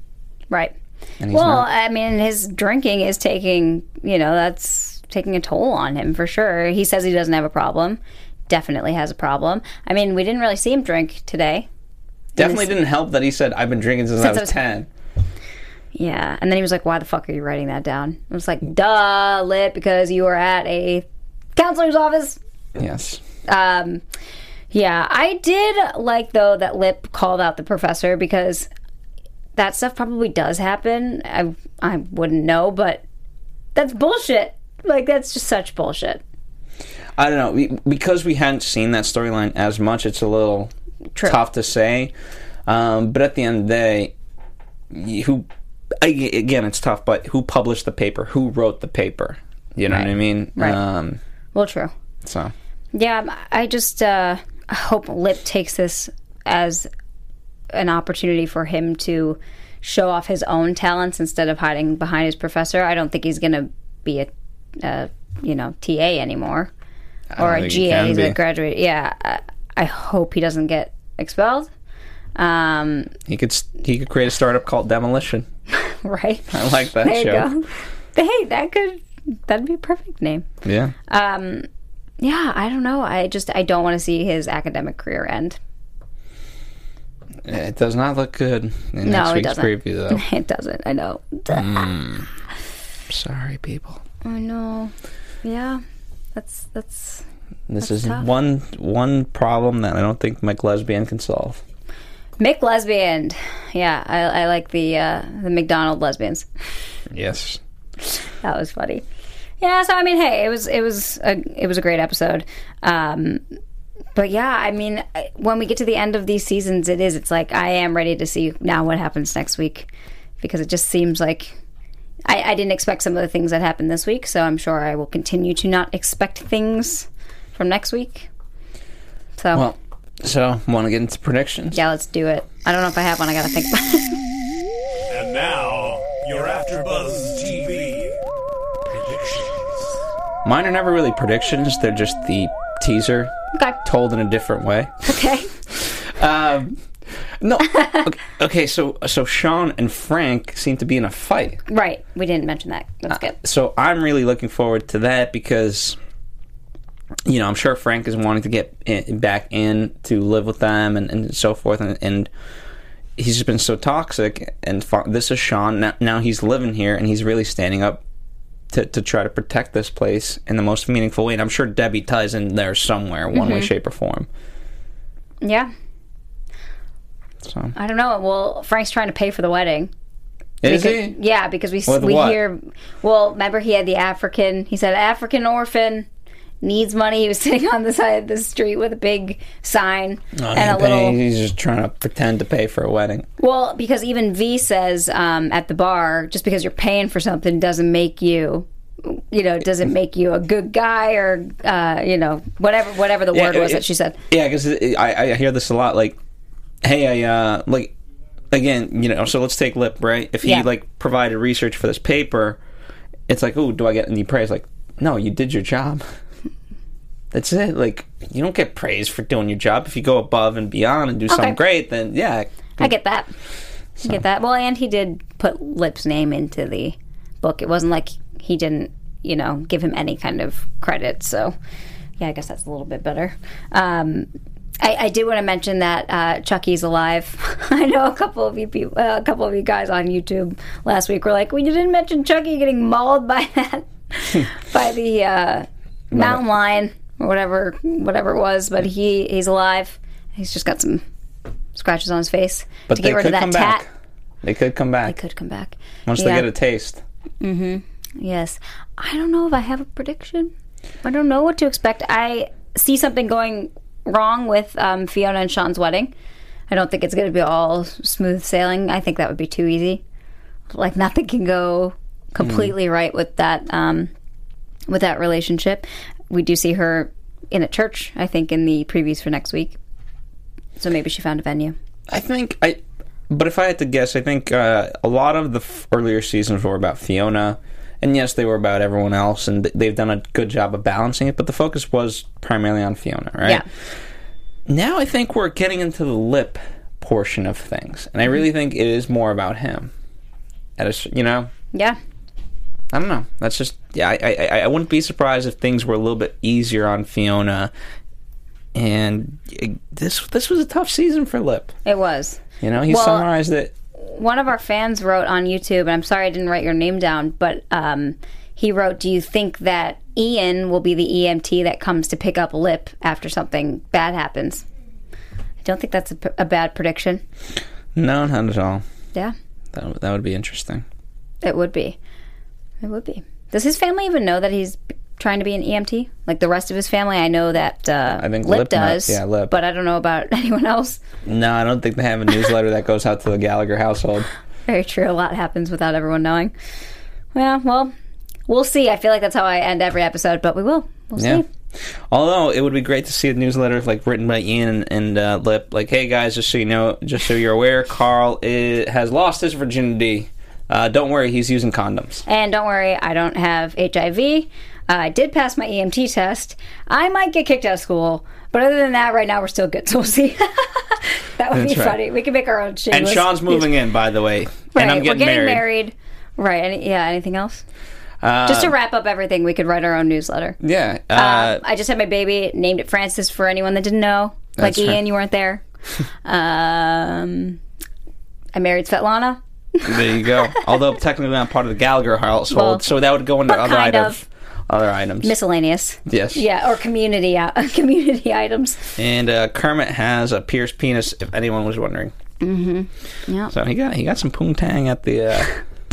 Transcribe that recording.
Right. And he's Well, not. I mean, his drinking is taking, you know, that's taking a toll on him for sure. He says he doesn't have a problem. Definitely has a problem. I mean, we didn't really see him drink today. Definitely didn't help that he said I've been drinking since, I was, I was- ten. Yeah. And then he was like, why the fuck are you writing that down? I was like, duh, lit, because you were at a counselor's office. Yes. Um, yeah, I did like though that Lip called out the professor because that stuff probably does happen. I I wouldn't know, but that's bullshit. Like that's just such bullshit. I don't know we, because we hadn't seen that storyline as much. It's a little True. tough to say, um, but at the end of the day, y- who I- again it's tough. But who published the paper? Who wrote the paper? You know what I mean? Right. Um, Well, true. so Yeah, I'm- I just uh, hope Lip takes this as an opportunity for him to show off his own talents instead of hiding behind his professor. I don't think he's going to be a, a you know TA anymore or a think he GA. can He's be. a graduate. Yeah, I, I hope he doesn't get expelled. Um, he could s- he could create a startup called Demolition. right I like that there show. you go. Hey, that could that'd be a perfect name. Um, Yeah. Yeah, I don't know. I just I don't want to see his academic career end. It does not look good No, in next it week's doesn't. preview, though. It doesn't. I know. Mm. Sorry, people. I know. Yeah. That's that's This is tough. one one problem that I don't think Mike Lesbian can solve. Mick lesbian. Yeah, I, I like the uh, the McDonald lesbians. Yes. That was funny. Yeah, so I mean, hey, it was it was a it was a great episode. Um, but yeah, I mean, I- when we get to the end of these seasons, it is it's like I am ready to see now what happens next week because it just seems like I, I didn't expect some of the things that happened this week. So I'm sure I will continue to not expect things from next week. So Well, so want to get into predictions? yeah, let's do it. I don't know if I have one. I gotta think. About it. And now, your AfterBuzz TV predictions. Mine are never really predictions; they're just the teaser Okay. told in a different way. Okay. Um, no, okay, okay, so so Sean and Frank seem to be in a fight. Right. We didn't mention that. That's good. So I'm really looking forward to that because, you know, I'm sure Frank is wanting to get in, back in to live with them and, and so forth, and, and he's just been so toxic. And fa- this is Sean now, now. He's living here, and he's really standing up to, to try to protect this place in the most meaningful way. And I'm sure Debbie ties in there somewhere, one Mm-hmm. way, shape, or form. Yeah. So I don't know. Well, Frank's trying to pay for the wedding. is Because- he? Yeah, because we s- With we what? hear. Well, remember he had the African. He said African orphan needs money. He was sitting on the side of the street with a big sign Oh, and a little. He's just trying to pretend to pay for a wedding. Well, because even V says um, at the bar, just because you're paying for something doesn't make you. You know, doesn't make you a good guy or uh, you know whatever whatever the word it- was it- that she said. Yeah, because I, I hear this a lot. Like, hey, I uh, like again, you know. So let's take Lip right. If he Yeah. like provided research for this paper, it's like, oh, do I get any praise? Like, no, you did your job. That's it. Like, you don't get praise for doing your job. If you go above and beyond and do something great, then yeah, I get that. I get that. Well, and he did put Lip's name into the book. It wasn't like he didn't, you know, give him any kind of credit. So, yeah, I guess that's a little bit better. Um, I, I do want to mention that uh, Chucky's alive. I know a couple of you, people, uh, a couple of you guys on YouTube last week were like, "We didn't mention Chucky getting mauled by that by the uh, mountain lion or whatever, whatever it was." But he he's alive. He's just got some scratches on his face But to they get rid could of that come tat. back. They could come back Could come back. once Yeah. they get a taste. Yes. I don't know if I have a prediction. I don't know what to expect. I see something going wrong with um, Fiona and Sean's wedding. I don't think it's going to be all smooth sailing. I think that would be too easy. Like nothing can go completely right with that um, with that relationship. We do see her in a church, I think, in the previews for next week. So maybe she found a venue. I think I, but if I had to guess, I think uh, a lot of the f- earlier seasons were about Fiona, and yes, they were about everyone else, and th- they've done a good job of balancing it. But the focus was primarily on Fiona, right? Yeah. Now I think we're getting into the lip portion of things, and I Mm-hmm. really think it is more about him. At a, s- you know, Yeah. I don't know. That's just yeah. I, I I- I wouldn't be surprised if things were a little bit easier on Fiona. And eh, this this was a tough season for Lip. It was. You know, he Well- summarized it one of our fans wrote on YouTube, and I'm sorry I didn't write your name down, but um, he wrote, "Do you think that Ian will be the EMT that comes to pick up Lip after something bad happens?" I don't think that's a, p- a bad prediction. No, not at all. Yeah, That, w- that would be interesting. it would be. It would be. Does his family even know that he's b- trying to be an EMT? Like the rest of his family, I know that uh, I think Lip, Lip knows. does. Yeah, Lip. But I don't know about anyone else. No, I don't think they have a newsletter that goes out to the Gallagher household. Very true. A lot happens without everyone knowing. Yeah, well, we'll see. I feel like that's how I end every episode, but we will. We'll Yeah. see. Although it would be great to see a newsletter like written by Ian and uh, Lip, like, "Hey guys, just so you know, just so you're aware, Carl i has lost his virginity. Uh, don't worry, he's using condoms." And don't worry, I don't have HIV. Uh, I did pass my EMT test. I might get kicked out of school, but other than that, right now we're still good. So we'll see. that would That's be right. funny. We can make our own And shameless. Sean's moving in, by the way, Right, and I'm getting, we're getting married. married. Right. Any, yeah. Anything else? Uh, Just to wrap up everything, we could write our own newsletter. Yeah, uh, Um, I just had my baby, named it Francis for anyone that didn't know. Like That's right. Ian, you weren't there. um, I married Svetlana. there you go. Although technically not part of the Gallagher household, Well, so that would go into but other kind items. of. Other items. Miscellaneous. yes. Yeah, or community uh, community items. And uh, Kermit has a pierced penis, if anyone was wondering. Mm-hmm. Yeah. So he got he got some poontang at the. Uh,